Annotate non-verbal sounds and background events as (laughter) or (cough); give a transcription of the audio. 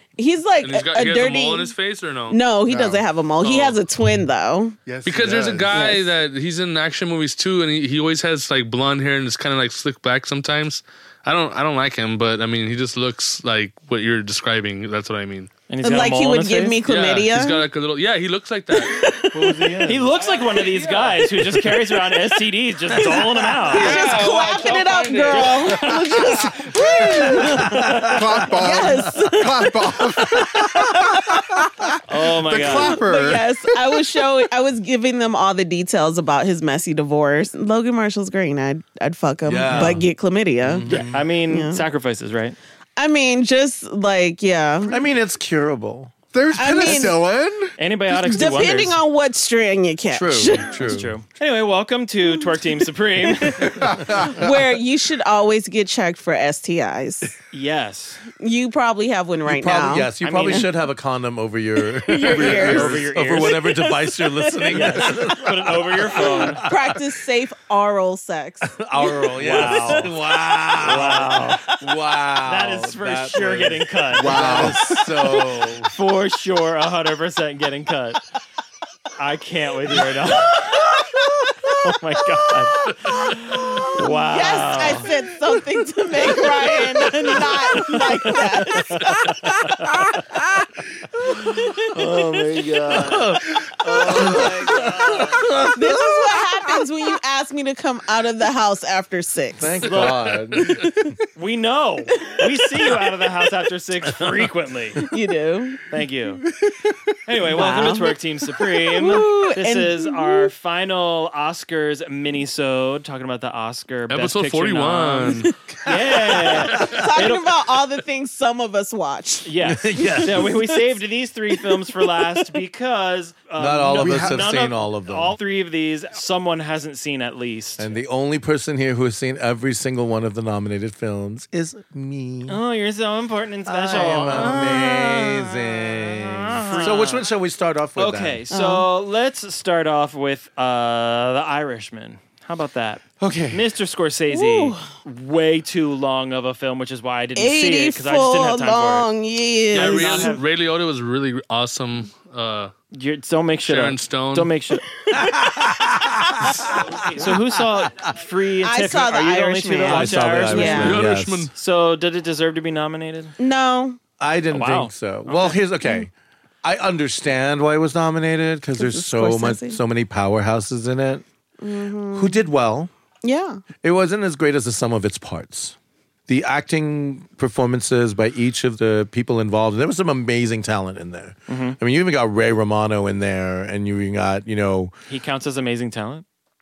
He's like and he's got a, he has dirty. a mole in his face or no? No, he No. doesn't have a mole. He Oh. has a twin though. Yes, Because he there's a does. guy Yes. that he's in action movies too, and he, he always has like blonde hair and it's kind of like slick back sometimes. I don't I don't like him, but I mean he just looks like what you're describing. That's what I mean. (laughs) And he's got a Like he mole on would his give face? me Yeah, he's got chlamydia. like a little. Yeah, he looks like that. He looks like one of these guys who just carries (laughs) around STDs, just doling them (laughs) out. Just Yeah, oh, watch, clapping I'll it up, find it. girl. (laughs) (laughs) Just- Clap off. yes. Clap off. Oh my The god! clapper. But (laughs) yes, I was showing, I was giving them all the details about his messy divorce. Logan Marshall's green. I'd, I'd fuck him, Yeah. Mm-hmm. but get chlamydia. Yeah, I mean, sacrifices, right? I mean, just like yeah. I mean, it's curable. There's I mean- penicillin. Antibiotics do Depending wonders. on what strand you (laughs) catch, true. True. Anyway, welcome to Twerk (laughs) Team Supreme. where you should always get checked for STIs. yes. You probably have one right Probably now. yes. You I probably mean- should have a condom over (laughs) your ears. Over your over ears. whatever device (laughs) you're listening. (laughs) Put it over your phone. (laughs) Practice safe (laughs) oral sex. Oral. Yes. (laughs) Wow. Wow. Wow. That is for That sure was- (laughs) getting cut. Wow. So For sure, 100% getting cut. I can't with you right now. Oh my god. Wow. Yes, Ah. I said something to (laughs) make Ryan not like that. Oh my god. This is what happens when you ask me to come out of the house after six. Thank God. we know. We see you out of the house after six frequently. you do. Thank you. Anyway, Wow. welcome to Twerk Team Supreme. Woo, this and- is our final Oscars mini-sode, talking about the Oscar Best Episode Picture forty nom. one. Yeah. Talking about all the things some of us watch. Yeah. (laughs) Yes. Yeah, we, we saved these (laughs) three films for last because um, Not all of We us ha- have none seen all of them. All three of these, someone hasn't seen at least. and the only person here who has seen every single one of the nominated films is me. oh, you're so important and I special. am amazing. So which one shall we start off with? okay, then? so let's start off with uh, The Irishman. How about that? Okay. Mr. Scorsese, way too long of a film, which is why I didn't see it because 84 I just didn't have time for long Yeah, years. Ray, not have- Ray Liotta was really awesome. Uh, it. You're, don't make shit Sharon up. Stone. Don't make shit. (laughs) so who saw Free? And I Tiffany? saw The Are you only two Irishman. that I I watched The saw the Irishman? Irishman. Yeah. The yes. Irishman. So did it deserve to be nominated? no. I didn't wow. think so. Well, here's okay. I understand why it was nominated because there's it's so much, Scorsese. so many powerhouses in it. Who did well? Yeah. It wasn't as great as the sum of its parts. The acting performances by each of the people involved, there was some amazing talent in there. I mean, you even got Ray Romano in there, and you even got, you know, He counts as amazing talent.